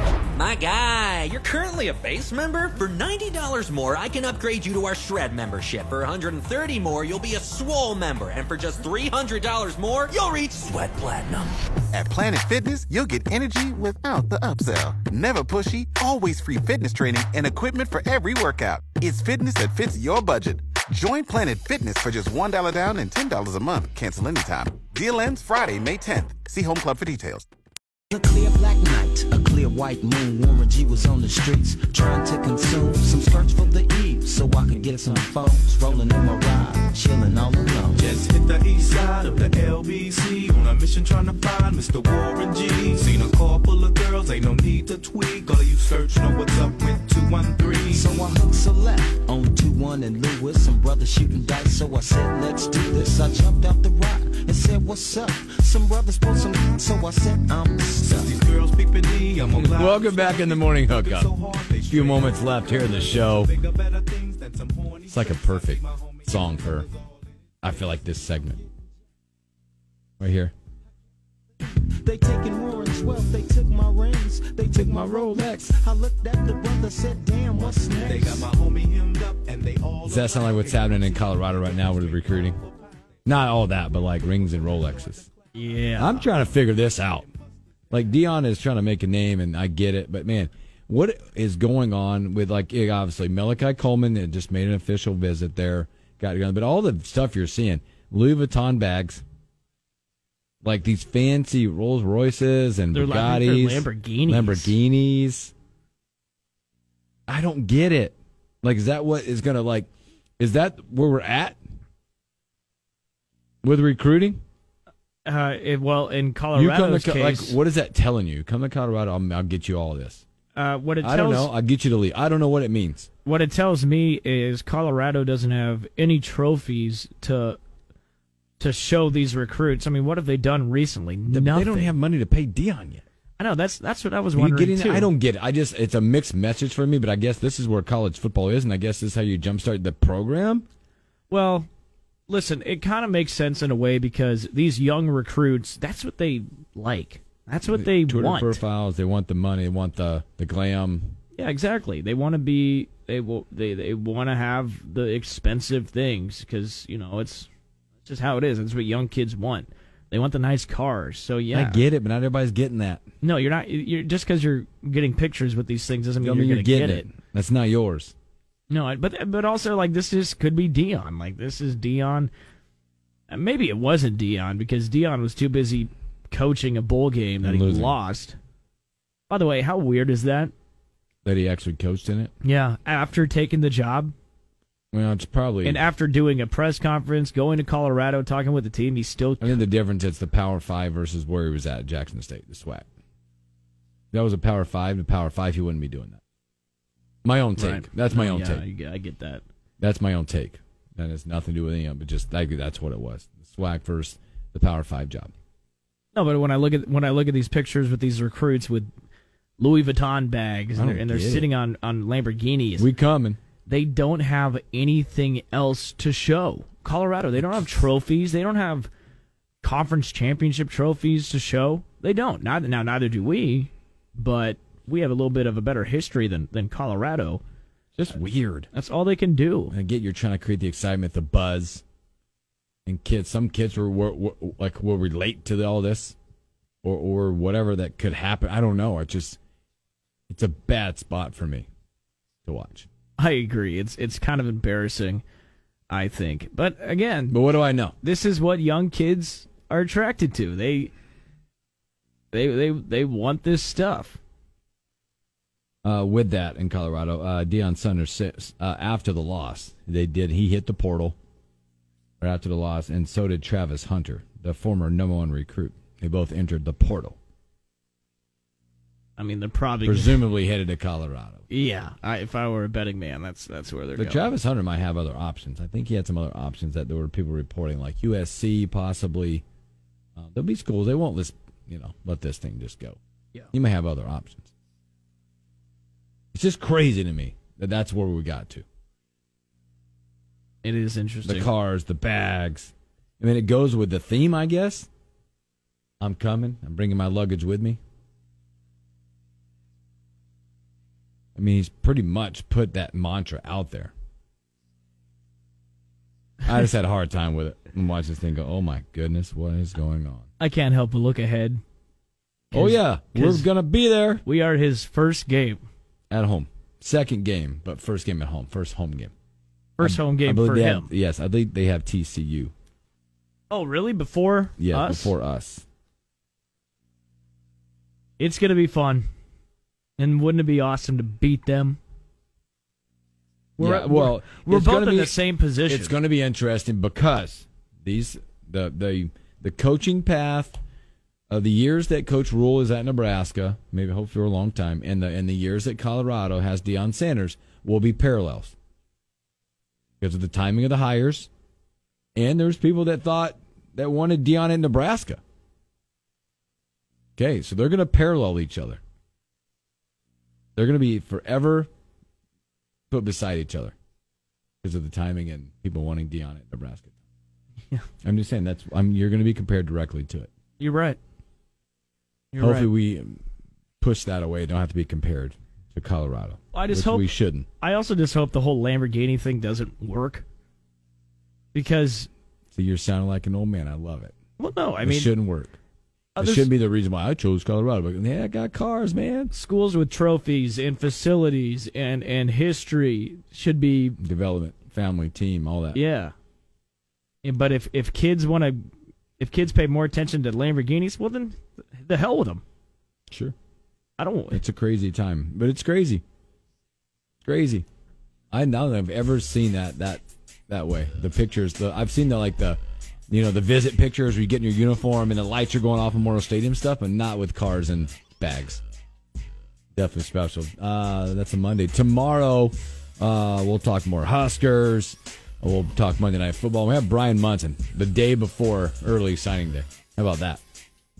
My guy, you're currently a base member? For $90 more, I can upgrade you to our Shred membership. For $130 more, you'll be a Swole member. And for just $300 more, you'll reach Sweat Platinum. At Planet Fitness, you'll get energy without the upsell. Never pushy, always free fitness training and equipment for every workout. It's fitness that fits your budget. Join Planet Fitness for just $1 down and $10 a month. Cancel anytime. Deal ends Friday, May 10th. See Home Club for details. A clear black night, a clear white moon. Warren G was on the streets trying to consume some skirts for the eve so I could get some phones. Rolling in my ride, chilling all alone. Just hit the east side of the LBC on a mission trying to find Mr. Warren G. Seen a car full of girls, ain't no need to tweak. All you search know what's up with 213. So I hooked a left on 2 1 and Lewis. Some brothers shooting dice, so I said, let's do this. I jumped off the rock and said, what's up? Some brothers pulled some, so I said, I'm Since stuck. these girls peeping me, I'm on live. Welcome back in the morning hookup. So hard, they A few moments left here in the show. Bigger, better things than some horny It's like a chicks. I see perfect my homie song for, I feel like this segment. Right here. They taking Warren's wealth, they took my rings, they took my Rolex. I looked at the brother, said, damn, what's next? They got my homie hemmed up and they all Does that sound like what's happening in Colorado right now with recruiting? Not all that, but like rings and Rolexes. Yeah. I'm trying to figure this out. Like Dion is trying to make a name, and I get it, but man, what is going on with like yeah, obviously Malachi Coleman that just made an official visit there, got it, but all the stuff you're seeing, Louis Vuitton bags, like these fancy Rolls Royces and They're like- they're Bugattis, Lamborghinis. Lamborghinis. I don't get it. Like, is that what is gonna like? Is that where we're at with recruiting? Uh, it, well, in You come to Colorado's Co- case, like, what is that telling you? Come to Colorado, I'll, I'll get you all this. uh, what it I don't tells know. I'll get you to leave. I don't know what it means. what it tells me is Colorado doesn't have any trophies to to show these recruits. I mean, what have they done recently? Nothing. They don't have money to pay Dion yet. I know that's that's what I was Are you wondering getting? too. I don't get it. I just it's a mixed message for me. But I guess this is where college football is, and I guess this is how you jumpstart the program. Well, listen, it kind of makes sense in a way because these young recruits, that's what they like. That's what they Twitter want. profiles. They want the money. They want the the glam. Yeah, exactly. They want to be they will they they want to have the expensive things cuz you know, it's it's just how it is. That's what young kids want. They want the nice cars. So yeah. I get it, but not everybody's getting that. No, you're not you're just cuz you're getting pictures with these things doesn't mean I mean, you're, you're going to getting get it. That's not yours. No, I- but but also like this is could be Dion. Like this is Dion. Uh, Maybe it wasn't Dion because Dion was too busy coaching a bowl game that And he losing. lost. By the way, how weird is that? That he actually coached in it. Yeah, after taking the job Well, it's probably. and after doing a press conference, going to Colorado, talking with the team, he's still I think the difference is the Power Five versus where he was at, at Jackson State, the SWAC. If that was a Power Five, the Power Five, he wouldn't be doing that. My own take. Right. That's my Oh, own yeah, take. I get- I get that. That's my own take. That has nothing to do with any of it, but just I, that's what it was. The SWAC versus the Power Five job. No, but when I look at when I look at these pictures with these recruits with Louis Vuitton bags I and don't they're, and they're get it. sitting on on Lamborghinis, We coming. they don't have anything else to show. Colorado, they don't have trophies. They don't have conference championship trophies to show. They don't. Neither, now, neither do we, but we have a little bit of a better history than, than Colorado. Just weird. That's all they can do. And I get you're trying to create the excitement, the buzz, and kids. Some kids were, were, were like will relate to all this, or or whatever that could happen. I don't know. It just it's a bad spot for me to watch. I agree. It's it's kind of embarrassing, I think. But again, But what do I know? this is what young kids are attracted to. They they they they want this stuff. Uh, with that in Colorado, uh, Deion Sanders uh, after the loss, they did. He hit the portal right after the loss, and so did Travis Hunter, the former number one recruit. They both entered the portal, I mean, they're probably presumably headed to Colorado. Yeah, I, if I were a betting man, that's that's where they're But going. Travis Hunter might have other options. I think he had some other options that there were people reporting, like USC possibly. Uh, there'll be schools they won't list, you know, let this thing just go. Yeah. you may have other options. It's just crazy to me that that's where we got to. It is interesting. The cars, the bags. I mean, it goes with the theme, I guess. I'm coming. I'm bringing my luggage with me. I mean, he's pretty much put that mantra out there. I just had a hard time with it and watch this thing go. Oh my goodness, what is going on? I can't help but look ahead. Oh 'Cause- yeah, we're 'cause gonna be there We are his first game, at home. Second game, but first game at home. First home game. first home I game believe for they him. Have, yes, I think they have TCU. Oh, really? Before Yeah, us? before us. It's gonna be fun, and wouldn't it be awesome to beat them? We're, Yeah, well, we're, we're it's both gonna in be- the same position. It's going to be interesting because these the the the coaching path of the years that Coach Rule is at Nebraska, maybe hopefully for a long time, and the and the years that Colorado has Deion Sanders will be parallels because of the timing of the hires, and there's people that thought that wanted Deion in Nebraska. Okay, so they're going to parallel each other. They're going to be forever put beside each other because of the timing and people wanting Dion at Nebraska. Yeah. I'm just saying that's I'm you're going to be compared directly to it. You're right. You're Hopefully right. we um, push that away. Don't have to be compared to Colorado. I just which hope- we shouldn't. I also just hope the whole Lamborghini thing doesn't work, because So you're sounding like an old man. I love it. well, no, I it mean shouldn't work. others- it shouldn't be the reason why I chose Colorado. But yeah, I got cars, man. schools with trophies and facilities and and history should be Development, family, team, all that. yeah. Yeah, But if if kids want to, if kids pay more attention to Lamborghinis, well then, the hell with them. Sure. I don't. It's a crazy time, but it's crazy. It's crazy. I now that I've ever seen that that that way. The pictures, the I've seen the like the you know the visit pictures where you get in your uniform and the lights are going off Memorial Stadium stuff, and not with cars and bags. Definitely special. Uh, that's a Monday. Tomorrow, uh, we'll talk more Huskers. We'll talk Monday Night Football. We have Brian Munson the day before early signing day. How about that?